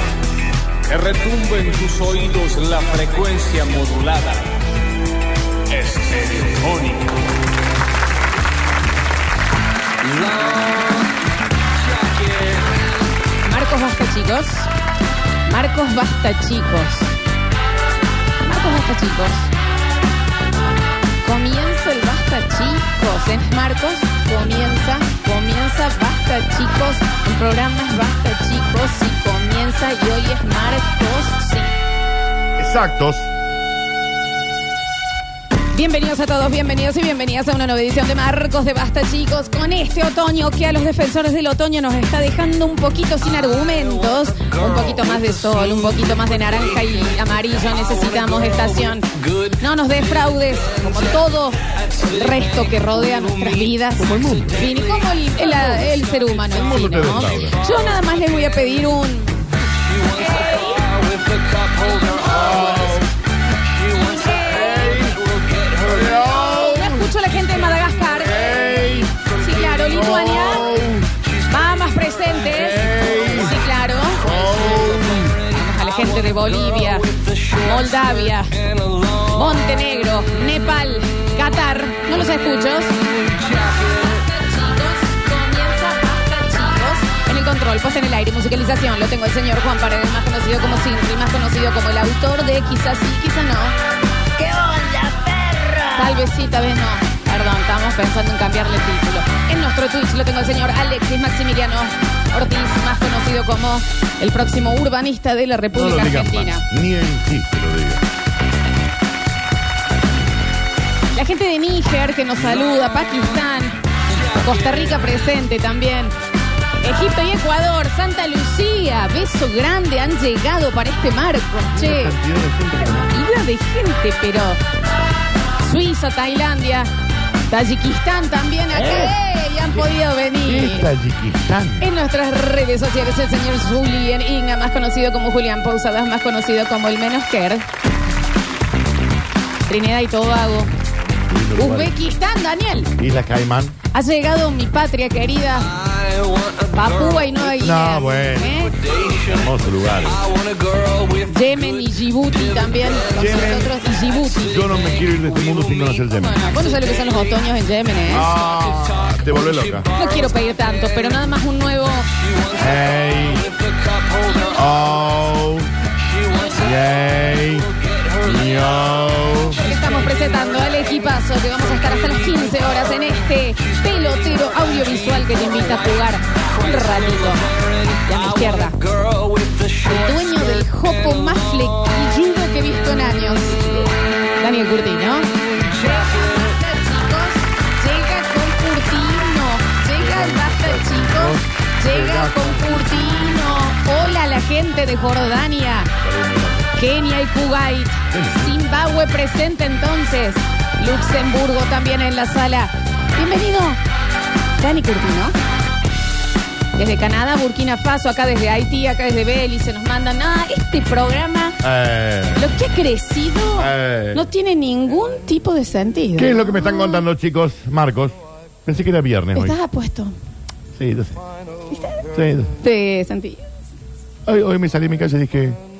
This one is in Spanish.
tus oídos la frecuencia modulada. Estereofónica. Marcos Basta, chicos. Marcos Basta, chicos. Marcos Basta, chicos. Comienza el Basta, chicos. En Marcos comienza, comienza Basta, chicos. El programa es Basta, chicos. Y comienza y hoy es Marcos. Sí. Exactos. Bienvenidos a todos, bienvenidos y bienvenidas a una nueva edición de Marcos de Basta, chicos. Con este otoño que a los defensores del otoño nos está dejando un poquito sin argumentos, un poquito más de sol, un poquito más de naranja y amarillo. Necesitamos estación. No nos defraudes, como todo resto que rodea nuestras vidas. Como el mundo. como el, el- el ser humano en sí, mundo te ¿no? defrauda. Yo nada más les voy a pedir un. No escucho a la gente de Madagascar. Sí, claro, Lituania. Oh. Bahamas presentes. Sí, claro. Vamos a la gente de Bolivia, Moldavia, Montenegro, Nepal, Qatar. ¿No los escucho? En el Control, pues en el aire, musicalización. Lo tengo el señor Juan Paredes, más conocido como Sinti, más conocido como el autor de Quizás sí, quizás no. ¿Qué onda, perra? Tal vez sí, tal vez no. Perdón, estamos pensando en cambiarle el título. En nuestro Twitch lo tengo el señor Alexis Maximiliano Ortiz, más conocido como el próximo urbanista de la No lo República digas Argentina. más. Ni en chiste lo digas. La gente de Níger que nos saluda, Pakistán, Costa Rica presente también. Egipto y Ecuador, Santa Lucía, beso grande, han llegado para este marco, Una che. cantidad de gente que no- Vida de gente, pero. Suiza, Tailandia, Tayikistán también acá, ¡eh! y han podido venir. Es Tayikistán. En nuestras redes sociales, el señor Julián Inga, más conocido como Julián Pousadas, más conocido como el menos care. Trinidad y Tobago. Lindo lugar. Uzbekistán, Daniel. Isla Caimán. Ha llegado mi patria querida, Papúa y Nueva Guinea. No, bueno. ¿eh? Hermoso lugar. Yemen y Djibouti también. Con Yemen. nosotros y Djibouti. Yo no me quiero ir de este mundo sin conocer Yemen. Bueno, vos no sabés lo que son los otoños en Yemen, ¿eh? Ah, te volvés loca. No quiero pedir tanto, pero nada más un nuevo. Hey. Oh. Yay. Yo. Estamos presentando al equipazo que vamos a estar hasta las 15 horas en este pelotero audiovisual que te invita a jugar un ratito. Y a mi izquierda, el dueño del jopo más flequilludo que he visto en años, Daniel Curtino. Basta, chicos, llega con Curtino. Llega el Basta, chicos, llega con Curtino. Hola a la gente de Jordania. Kenia y Kuwait. Zimbabue presente entonces. Luxemburgo también en la sala. Bienvenido, Dani Curtino. Desde Canadá, Burkina Faso, acá desde Haití, acá desde Belice, se nos mandan. Ah, este programa, Eh, lo que ha crecido, Eh. no tiene ningún tipo de sentido. ¿Qué es lo que me están contando, chicos? Marcos. Pensé que era viernes hoy. Estás apuesto. Sí, yo sé. Sí, yo sé. Te sentí. Hoy, hoy me salí de mi casa y dije,